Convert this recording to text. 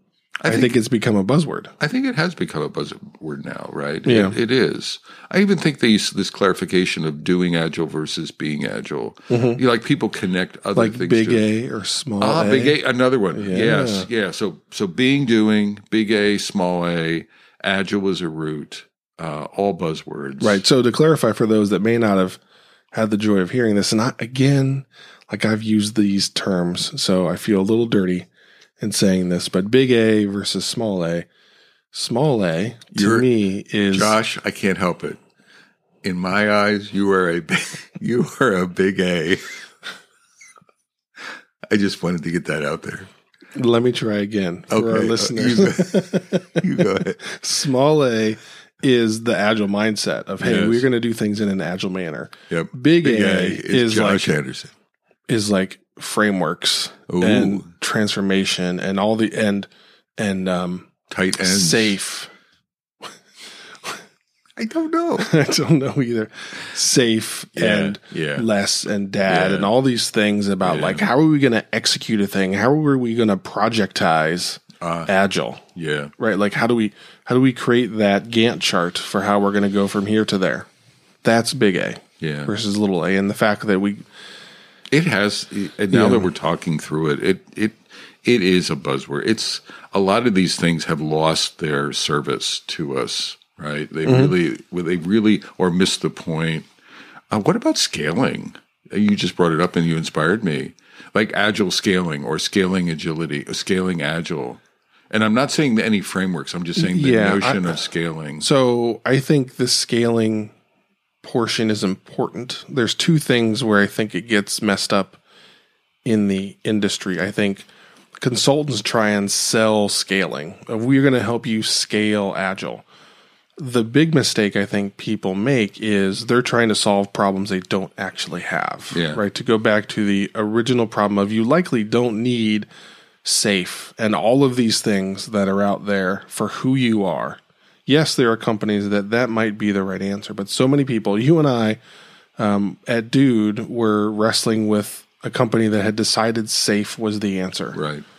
I, think, it's become a buzzword. I think it has become a buzzword now, right? Yeah. It, it is. I even think these this clarification of doing agile versus being agile. You know, like people connect other Like things. big to, A or small Ah, A. big A, another one. Yeah. Yes, yeah. So, so being, doing, big A, small A, agile was a root. Uh, all buzzwords. Right. So to clarify for those that may not have had the joy of hearing this, and I, again, like I've used these terms, so I feel a little dirty in saying this, but big A versus small A. Small A to You're- me is Josh, I can't help it. In my eyes, you are a big, you are a big A. I just wanted to get that out there. let me try again for our Okay, uh, listeners. You go ahead. small A is the agile mindset of hey, Yes. we're going to do things in an agile manner. Yep. Big, Big A, A is, is Josh like Anderson. Is like frameworks Ooh. and transformation and all the and and um Tight ends. SAFe. I don't know. I don't know either. SAFe and yeah. LeSS and DAD Yeah. and all these things about Yeah. like how are we going to execute a thing? How are we going to projectize Uh, agile? yeah. Right? Like how do we how do we create that Gantt chart for how we're going to go from here to there? That's big A Yeah. versus little A, and the fact that we It has, and now Yeah. that we're talking through it, it it it is a buzzword. It's a lot of these things have lost their service to us, right? They Mm-hmm. really, well, they really, or missed the point. Uh, what about scaling? You just brought it up, and you inspired me. Like agile scaling or scaling agility, or scaling agile. And I'm not saying any frameworks. I'm just saying the Yeah, notion I- of scaling. So I think the scaling portion is important. There's two things where I think it gets messed up in the industry. I think consultants try and sell scaling. We're going to help you scale agile. The big mistake I think people make is they're trying to solve problems they don't actually have. Yeah. Right. To go back to the original problem of you likely don't need SAFe and all of these things that are out there for who you are. Yes, there are companies that that might be the right answer, but so many people, you and I, um, at Dude, were wrestling with a company that had decided SAFe was the answer Right.